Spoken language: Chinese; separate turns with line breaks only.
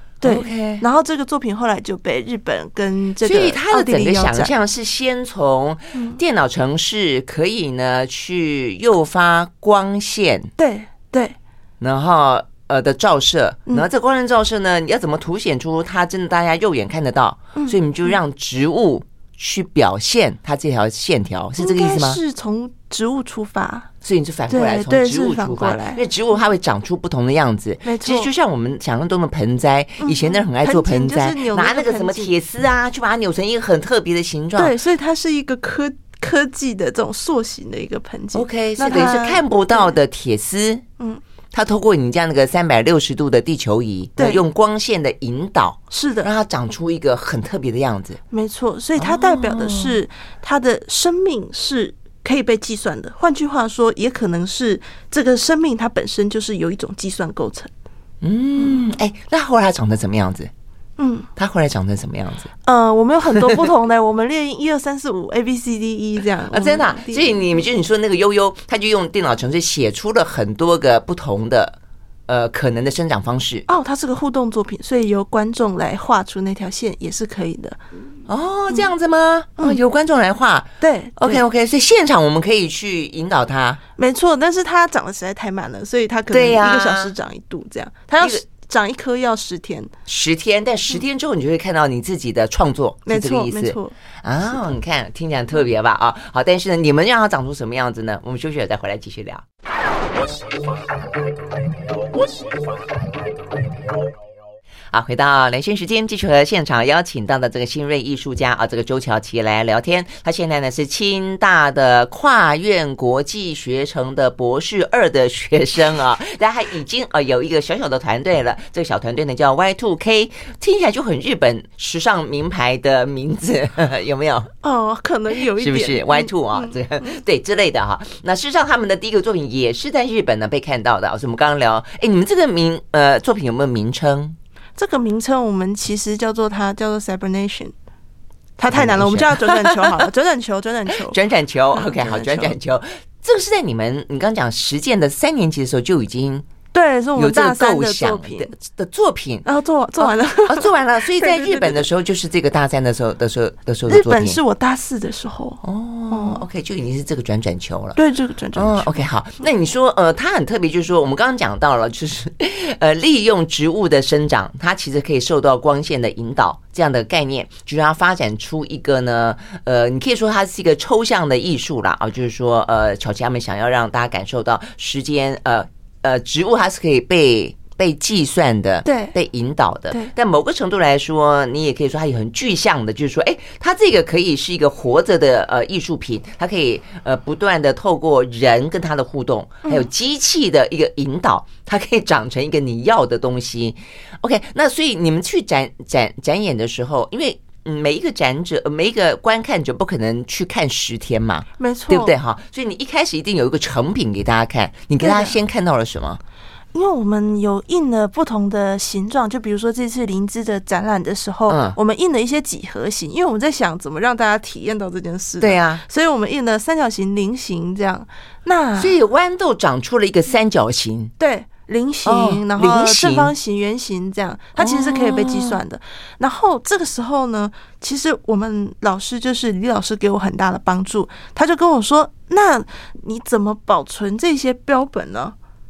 对，
，OK。
然后这个作品后来就被日本跟这个
所以他
奥
的
地利
整个
腰
想
斩
象是先从电脑城市可以呢去诱发光线，
对对
然后呃的照射，
嗯
然后这光线照射呢，你要怎么凸显出它真的大家肉眼看得到？
嗯
所以你就让植物去表现它这条线条，是这个意思
应该
吗？
是从植物出发，
所以你就反过来
对
从
对
植物
是反
出
过
发
来，
因为植物它会长出不同的样子。
没
其实
错
就像我们想象中的盆栽，以前的人很爱
盆
做
景
盆
就是
栽，
扭
拿
那
那
个
个
盆
什么
景
铁丝啊，去把它扭成一个很特别的形状。
对，所以它是一个科科技的这种塑形的一个盆景。
OK，
那
是等于是
它
看不到的铁丝，
嗯，
它透过你这样那个三百六十度的地球仪，
对
那用光线的引导，
是的
让，它长出一个很特别的样子。
没错，所以它代表的
哦
是它的生命是可以被计算的。换句话说，也可能是这个生命它本身就是有一种计算构成。
嗯，哎、那后来它长成什么样子？
嗯，
它后来长成什么样子
呃，我们有很多不同的，我 们列一二三四五 A B C D E 这样
啊？真的啊、
我们
所以你们就你说那个悠悠，他就用电脑程式写出了很多个不同的呃可能的生长方式。
哦，它是个互动作品，所以由观众来画出那条线也是可以的。
哦，这样子吗？哦，由观众来画。
对
OK
对
OK，所以现场我们可以去引导他。
没错，但是它长得实在太慢了，所以它可能
对
一
呀
个小时长一度这样，它要
一个
长一颗要十天，
十天，但十天之后你就会看到你自己的创作，
没
是这个
错
意
没
思
错。
啊！你看，听起来很特别吧？啊，好，但是呢，你们让它长出什么样子呢？我们休息了再回来继续聊。好，回到连线时间，继续和现场邀请到的这个新锐艺术家啊，这个周乔琪来聊天。他现在呢是清大的跨院国际学程的博士二的学生啊， 但他已经呃有一个小小的团队了。这个小团队呢叫 Y Two K，听起来就很日本时尚名牌的名字， 有没有？
哦，可能有一
是
点
不是 Y
嗯
Two 啊？这个对之类的哈、那事实上，他们的第一个作品也是在日本呢被看到的啊。所以我们刚刚聊，哎，你们这个名呃作品有没有名称？
这个名称我们其实叫做它叫做 cybernation，它太难了，我们就要转转 球好了，转转球，转转球。
转转球
嗯
，OK，好，
转
转
转球
转球。这个是在你们你刚讲实践的三年级的时候就已经
对，是我
有
们
这
哦大
个
三
构
的作
想
品
的，的作 品
然后做做完了。
哦，做完了。所以
对
在
对对
日本的时候，就是这个大三的时候的时候的时候的
日
作
本
品
是我大四的时候，
哦，OK，就已经是这个转转球了。
对这个转转
哦
球，
，OK，好。那你说，呃，它很特别，就是说，我们刚刚讲到了，就是 呃，利用植物的生长，它其实可以受到光线的引导这样的概念，就让它发展出一个呢，呃，你可以说它是一个抽象的艺术啦，啊，就是说，呃，巧奇他们想要让大家感受到时间，呃呃，植物它是可以被。被计算的，
对
被引导的
对，
但某个程度来说，你也可以说它也很具象的，就是说，哎，它这个可以是一个活着的呃艺术品，它可以呃不断的透过人跟它的互动，
嗯
还有机器的一个引导，它可以长成一个你要的东西。OK，那所以你们去展展展演的时候，因为。嗯每一个展者，呃每一个观看者不可能去看十天嘛，
没错，
对不对？哈？所以你一开始一定有一个成品给大家看，你给大家
对的
先看到了什么？
因为我们有印了不同的形状，就比如说这次灵芝的展览的时候，
嗯
我们印了一些几何形，因为我们在想怎么让大家体验到这件事。
对
啊，
啊，
所以我们印了三角形、菱形这样。那
所以豌豆长出了一个三角形，
对，菱形，
哦
然后
菱形哦
正方形、圆形这样，它其实是可以被计算的。然后这个时候呢，其实我们老师就是李老师给我很大的帮助，他就跟我说：“那你怎么保存这些标本呢？”